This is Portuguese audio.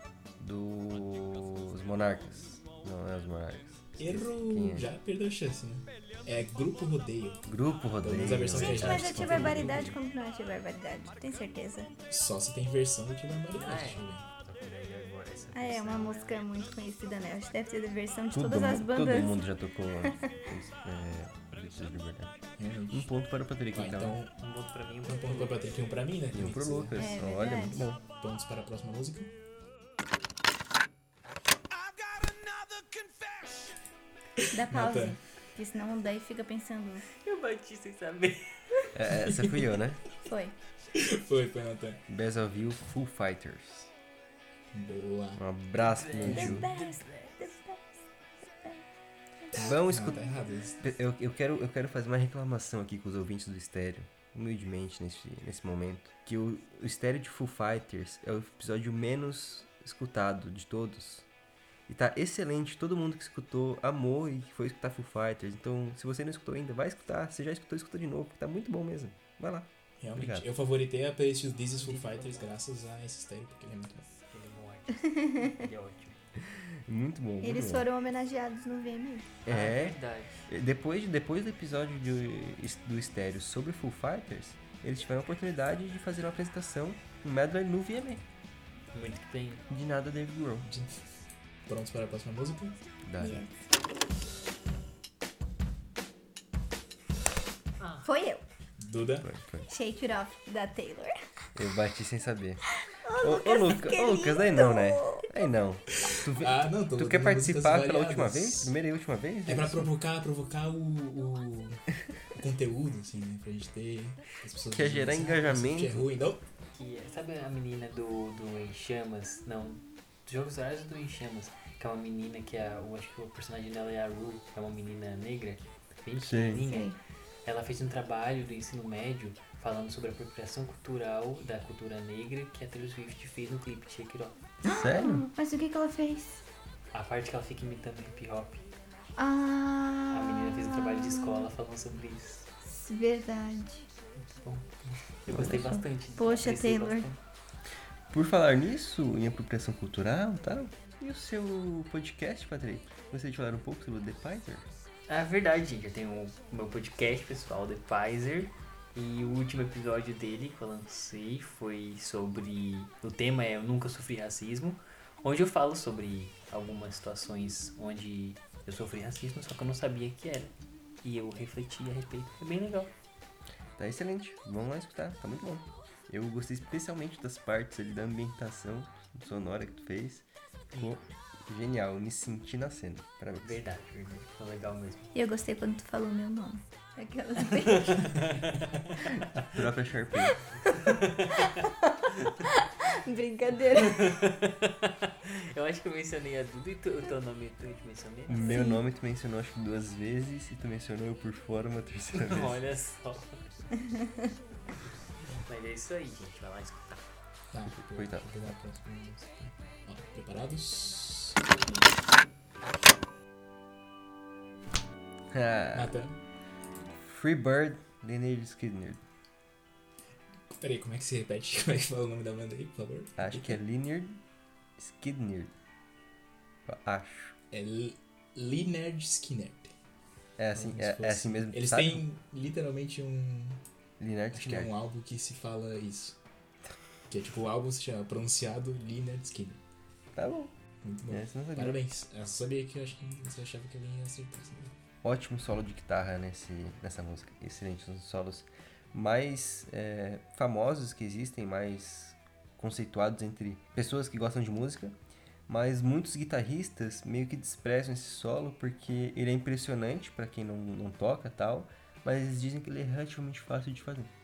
Dos Monarcas. Não, é os Monarcas. Esqueci quem Errou! é. Já perdeu a chance, né? É Grupo Rodeio. Grupo Pelo Rodeio. menos a versão que a tá Gente, mas já eu tive escutou. barbaridade quando não é tive barbaridade, tem certeza. Só se tem versão do Tio Barbaridade. deixa eu ver. Ah, é uma música muito conhecida, né? Acho que deve ser da versão de Todo todas as mu- bandas. Todo mundo já tocou. é, Gritos de Liberdade. Realmente. Um ponto para o Patrick, Tá, então. então, Um ponto pra mim, um um ponto ponto pra Patrick e um pra mim, né? E um pro Lucas. É Olha, verdade. muito bom. Pontos para a próxima música. I've got another confession. Dá pausa. Natan. Porque senão daí fica pensando. Eu bati sem saber. É, essa fui eu, né? Foi. Foi, foi, Natan. Best of You Full Fighters. Boa. Um abraço pro meu É tio. Best, the best. Vão Não, escutar. tá errado isso. Eu, eu, quero, eu quero fazer uma reclamação aqui com os ouvintes do estéreo, humildemente nesse, nesse momento. Que o, o estéreo de Full Fighters é o episódio menos escutado de todos. E tá excelente, todo mundo que escutou amou e foi escutar Full Fighters. Então, se você não escutou ainda, vai escutar. Se já escutou, escuta de novo, que tá muito bom mesmo. Vai lá. Realmente. Obrigado. Eu favoritei a playlist do This is Full Fighters graças a esse estéreo, porque ele é muito bom. Ele é ótimo. Ele é ótimo. Muito bom. muito Eles bom. foram homenageados no VMA. Ah, É, verdade. Depois, depois do episódio de- do estéreo sobre Full Fighters, eles tiveram a oportunidade de fazer uma apresentação no Medley no VMA. Muito bem. né? De nada, David Grohl. Prontos para a próxima música? Dali. Yes. Foi eu. Duda. Foi, foi. Shake It Off, da Taylor. Eu bati sem saber. Ô, Ô, ô, Lucas, que ô, Lucas, aí não, né? lindo! Aí não. Tu, vê- Ah, não, tô tu botando quer participar músicas pela última variadas. vez? Primeira e última vez? É pra Isso. provocar, provocar o, o- o conteúdo, assim, né? Pra gente ter. As pessoas Quer gerar assim, engajamento. Que é ruim, não? Que é- sabe a menina do, do Em Chamas? Não, do Jogos Horários ou do Em Chamas? Que é uma menina que é, eu acho que o personagem dela é a Rue, que é uma menina negra, bem Sim. pequenininha. Ela fez um trabalho do ensino médio falando sobre a apropriação cultural da cultura negra que a Taylor Swift fez no clipe de Shake It Off. Sério? Mas o que, que ela fez? A parte que ela fica imitando hip hop. Ah. A menina fez um trabalho de escola falando sobre isso. Verdade. Bom, eu gostei bastante. Poxa, apreciei Taylor. bastante. Por falar nisso, em apropriação cultural e tal, e o seu podcast, Patrick? Gostaria de falar um pouco sobre o The Pizer? Ah, verdade, gente. Eu tenho o meu podcast pessoal, The Pfizer. E o último episódio dele que eu lancei foi sobre. O tema é Eu Nunca Sofri Racismo. Onde eu falo sobre algumas situações onde eu sofri racismo, só que eu não sabia que era. E eu refleti a respeito. Foi bem legal. Tá excelente, vamos lá escutar, tá muito bom. Eu gostei especialmente das partes ali da ambientação sonora que tu fez. Ficou genial, eu me senti na cena. Parabéns. Verdade, verdade. Foi legal mesmo. E eu gostei quando tu falou meu nome. Aquelas Própria Sharpay. brincadeira. Eu acho que eu mencionei a Duda e tu- o teu nome tu te mencionei. Meu nome tu mencionou acho que duas vezes e tu mencionou eu por fora uma terceira vez. Olha só. Mas é isso aí, gente. Vai lá escutar. Tá, Coitado. vou dar a próxima música. Ó, preparados? Ah, Nathan. Free Bird, Leonard Skinner. Peraí, como é que se repete? Como é que fala o nome da banda aí, por favor? Acho que é Leonard Skinner. Acho. É L- Leonard Skinner. É assim, Como se é, fosse- é assim mesmo. Eles sabe? têm literalmente um. Leonard Acho que é Skinner. um álbum que se fala isso. Que é tipo, o álbum se chama Pronunciado Leonard Skinner. Tá bom. Muito bom. Essa eu não sabia. Parabéns. Eu sabia que eu acho que você achava que alguém ia acertar. sabe? Ótimo solo de guitarra nesse, nessa música. Excelente, um dos solos mais é, famosos que existem, mais conceituados entre pessoas que gostam de música. Mas muitos guitarristas meio que desprezam esse solo porque ele é impressionante para quem não, não toca tal, mas eles dizem que ele é relativamente fácil de fazer.